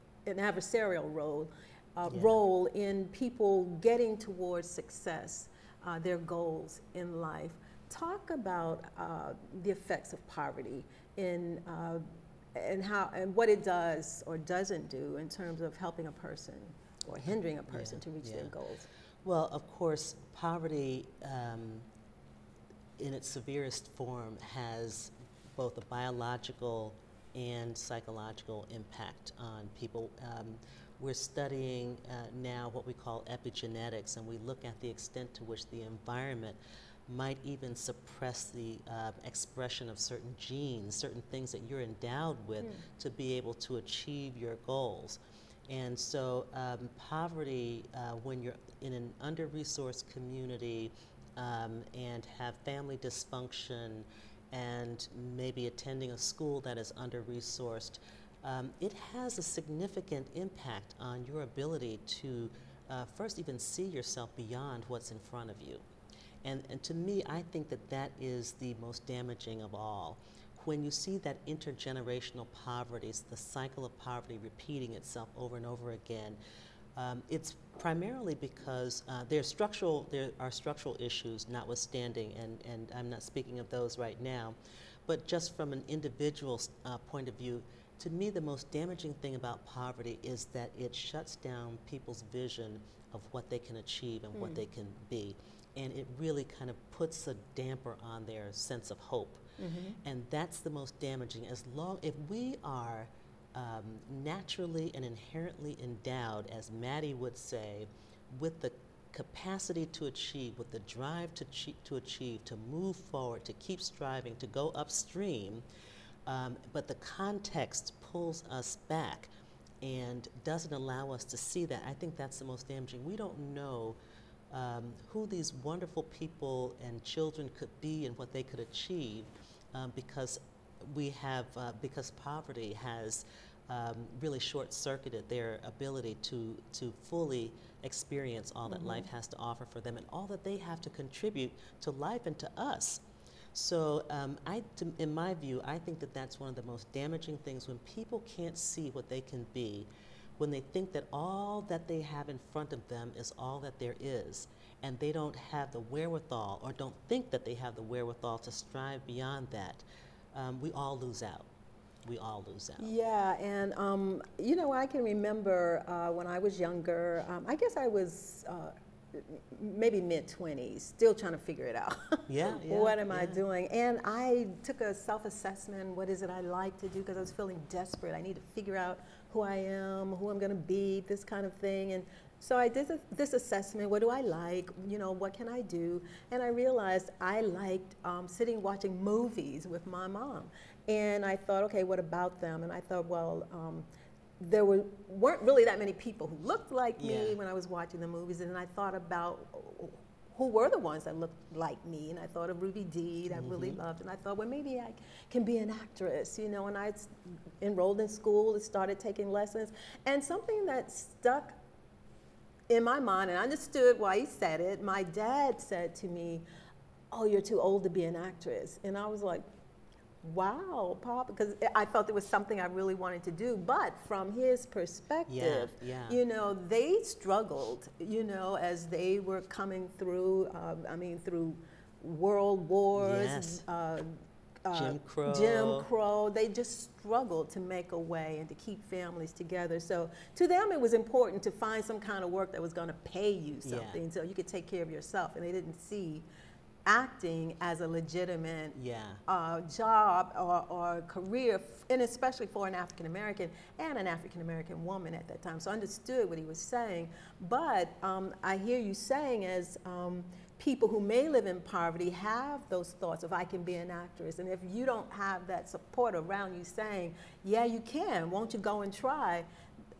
an adversarial role uh, yeah. role in people getting towards success, uh, their goals in life. talk about uh, the effects of poverty in uh, and how and what it does or doesn't do in terms of helping a person or hindering a person Yeah, to reach yeah. their goals. Well, of course, poverty um, in its severest form has both a biological and psychological impact on people. Um, we're studying uh, now what we call epigenetics, and we look at the extent to which the environment might even suppress the uh, expression of certain genes, certain things that you're endowed with Hmm. to be able to achieve your goals. And so, um, poverty, uh, when you're in an under resourced community um, and have family dysfunction and maybe attending a school that is under resourced, um, it has a significant impact on your ability to uh, first even see yourself beyond what's in front of you. And, and to me, I think that that is the most damaging of all. When you see that intergenerational poverty, s- the cycle of poverty repeating itself over and over again, um, it's primarily because uh, there, are structural, there are structural issues notwithstanding, and, and I'm not speaking of those right now, but just from an individual uh, point of view, to me, the most damaging thing about poverty is that it shuts down people's vision of what they can achieve and what Hmm. they can be. And it really kind of puts a damper on their sense of hope. Mm-hmm. And that's the most damaging. As long if we are um, naturally and inherently endowed, as Maddi would say, with the capacity to achieve, with the drive to, to achieve, to move forward, to keep striving, to go upstream, um, but the context pulls us back and doesn't allow us to see that. I think that's the most damaging. We don't know um, who these wonderful people and children could be and what they could achieve um, because we have uh, because poverty has um, really short-circuited their ability to to fully experience all that Mhm. life has to offer for them and all that they have to contribute to life and to us. So, um, I, in my view, I think that that's one of the most damaging things when people can't see what they can be, when they think that all that they have in front of them is all that there is, and they don't have the wherewithal or don't think that they have the wherewithal to strive beyond that, um, we all lose out. We all lose out. Yeah, and um, you know, I can remember uh, when I was younger. Um, I guess I was uh, maybe mid twenties, still trying to figure it out. Yeah, yeah, what am I doing? And I took a self-assessment. What is it I like to do? Because I was feeling desperate. I need to figure out who I am, who I'm going to be, this kind of thing. And so I did this, this assessment. What do I like? You know, what can I do? And I realized I liked um, sitting watching movies with my mom. And I thought, okay, what about them? And I thought, well, um, there were, weren't really that many people who looked like me when I was watching the movies. And I thought about who were the ones that looked like me. And I thought of Ruby Dee, I really Mhm. loved. And I thought, well, maybe I can be an actress, you know. And I enrolled in school and started taking lessons. And something that stuck in my mind, and I understood why he said it, my dad said to me, Oh, you're too old to be an actress. And I was like, Wow, Pop, because I felt it was something I really wanted to do. But from his perspective, yeah. yeah. you know, they struggled, you know, as they were coming through, um, I mean, through world wars, Yes. uh, uh, Jim Crow. Jim Crow. They just struggled to make a way and to keep families together. So to them, it was important to find some kind of work that was going to pay you Yeah. something so you could take care of yourself. And they didn't see acting as a legitimate Yeah. uh, job or, or career, and especially for an African American and an African American woman at that time. So I understood what he was saying. But um, I hear you saying, as um, people who may live in poverty have those thoughts of, I can be an actress. And if you don't have that support around you saying, yeah, you can, won't you go and try?